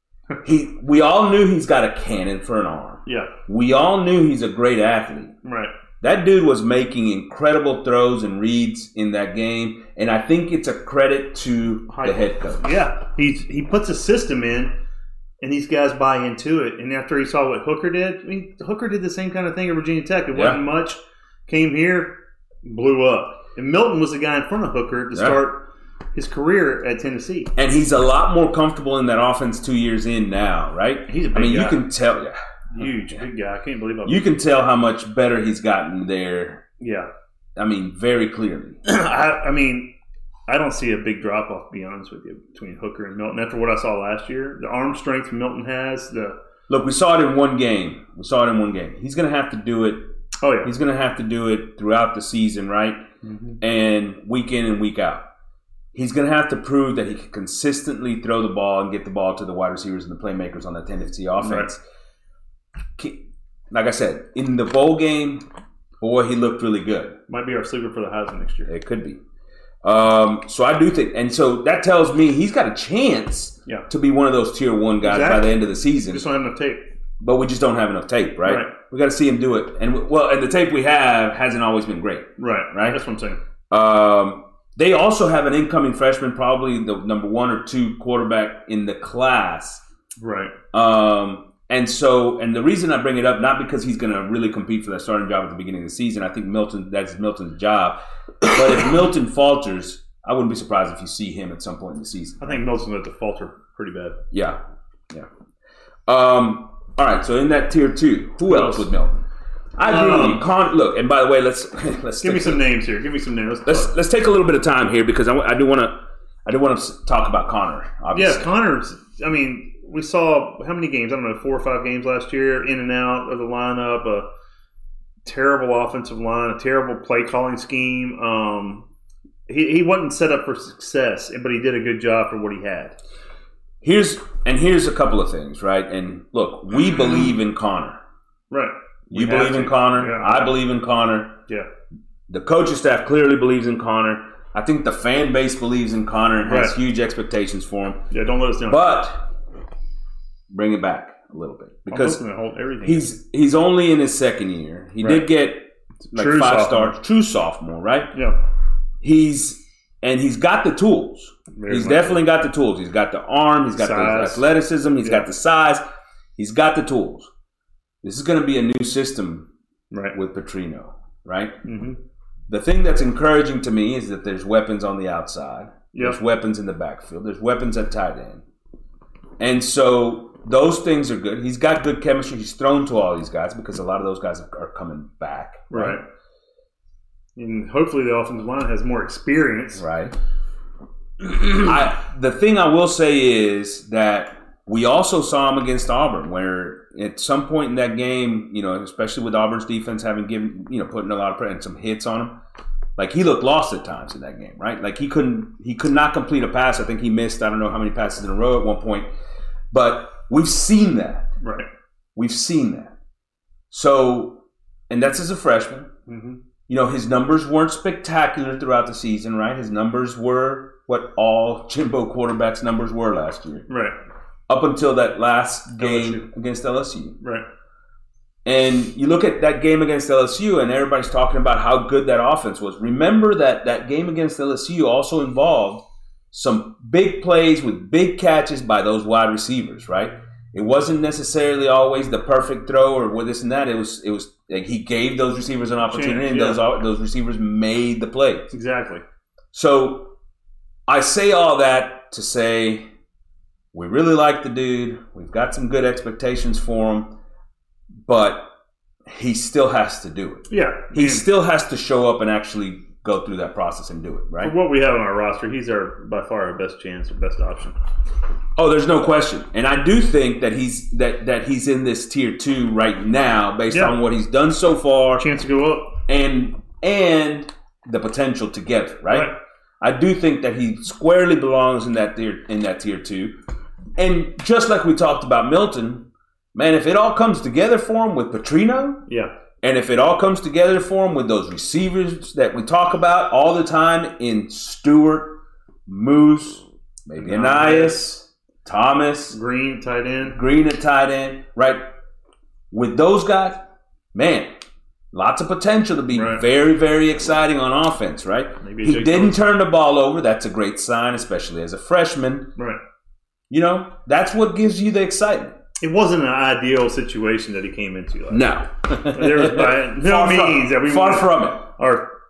He, we all knew he's got a cannon for an arm. yeah, We all knew he's a great athlete. right. That dude was making incredible throws and reads in that game, and I think it's a credit to the head coach. Yeah, he's he puts a system in, and these guys buy into it. And after he saw what Hooker did, I mean, Hooker did the same kind of thing at Virginia Tech. It Yeah. wasn't much. Came here, blew up. And Milton was the guy in front of Hooker to Yeah. start his career at Tennessee. And he's a lot more comfortable in that offense two years in now, right? He's a big I mean, guy. you can tell. Huge, big guy. I can't believe I. You can tell how much better he's gotten there. yeah, I mean, very clearly. I, I mean, I don't see a big drop off. Be honest with you, between Hooker and Milton. After what I saw last year, the arm strength Milton has, the Look, we saw it in one game. We saw it in one game. He's going to have to do it. oh yeah, He's going to have to do it throughout the season, right? Mhm. and week in and week out. He's going to have to prove that he can consistently throw the ball and get the ball to the wide receivers and the playmakers on that Tennessee offense. Ki- Like I said, in the bowl game, boy, he looked really good. might be our sleeper for the Heisman next year. It could be. Um, so I do think, and so that tells me he's got a chance Yeah. to be one of those tier one guys by Exactly. the end of the season. Just don't have enough tape. But we just don't have enough tape, right? Right. We got to see him do it, and we, well, and the tape we have hasn't always been great. Right, Right? That's what I'm saying. Um, they also have an incoming freshman, probably the number one or two quarterback in the class. Right. Um, and so, and the reason I bring it up, not because he's going to really compete for that starting job at the beginning of the season. I think Milton, that's Milton's job. But if Milton falters, I wouldn't be surprised if you see him at some point in the season. I think Milton's going to falter pretty bad. Yeah, yeah. Um, all right. So in that tier two, who else with Milton? I agree. with you. Um, Con- look, and by the way, let's let's Give me stick- some names here. Give me some names. let's let's take a little bit of time here because I, wa- I do want to I do want to talk about Connor. Obviously. yeah, Connor's. I mean, we saw how many games? I don't know, four or five games last year, in and out of the lineup. A terrible offensive line, a terrible play calling scheme. Um, he, he wasn't set up for success, but he did a good job for what he had. here's and here's a couple of things, right? And look, we believe in Connor. Right. You Mm-hmm. We have believe in to. Connor. Yeah. I believe in Connor. Yeah. The coaching staff clearly believes in Connor. I think the fan base believes in Connor and has Right. huge expectations for him. Yeah. Don't let us down. But bring it back a little bit I'm because hoping to hold everything. he's he's only in his second year. He did Right. get like True five sophomore. star true sophomore, right? yeah. He's and he's got the tools. Very he's much. definitely got the tools. He's got the arm. He's got the Size. athleticism. He's got Yeah. the size. He's got the tools. This is going to be a new system right. with Petrino, right? hmm The thing that's encouraging to me is that there's weapons on the outside. Yeah. There's weapons in the backfield. There's weapons at tight end. And so those things are good. He's got good chemistry. He's thrown to all these guys because a lot of those guys are- are coming back. Right. And hopefully the offensive line has more experience. Right. I, the thing I will say is that we also saw him against Auburn, where at some point in that game, you know, especially with Auburn's defense having given, you know, putting a lot of pressure and some hits on him, like he looked lost at times in that game, right? Like he couldn't, he could not complete a pass. I think he missed, I don't know how many passes in a row at one point, but we've seen that. Right. We've seen that. So, and that's as a freshman hmm you know, his numbers weren't spectacular throughout the season, right? His numbers were what all Jimbo quarterbacks' numbers were last year, Right. up until that last game LSU. against LSU. Right. And you look at that game against LSU, and everybody's talking about how good that offense was. Remember that that game against LSU also involved some big plays with big catches by those wide receivers, right? It wasn't necessarily always the perfect throw or with this and that. It was it was like he gave those receivers an opportunity, and yeah. those those those receivers made the play. Exactly. So I say all that to say we really like the dude. We've got some good expectations for him, but he still has to do it. Yeah. He And still has to show up and actually go through that process and do it, for right? what we have on our roster, he's our by far our best chance, our best option. Oh, there's no question. And I do think that he's that that he's in this tier 2 right now based Yeah. on what he's done so far Chance to go up. and and the potential to get it, right? Right. I do think that he squarely belongs in that tier in that tier two. And just like we talked about Milton, man, if it all comes together for him with Petrino, Yeah. and if it all comes together for him with those receivers that we talk about all the time in Stewart, Moose, maybe Anias, Thomas, Green tight end. Green at tight end, right? With those guys, man, lots of potential to be Right. very, very exciting on offense, right? Maybe a he Jake didn't turn the ball over. That's a great sign, especially as a freshman. Right. You know, that's what gives you the excitement. It wasn't an ideal situation that he came into. Like, No. There was by no far means that from, we far wanted- from it. our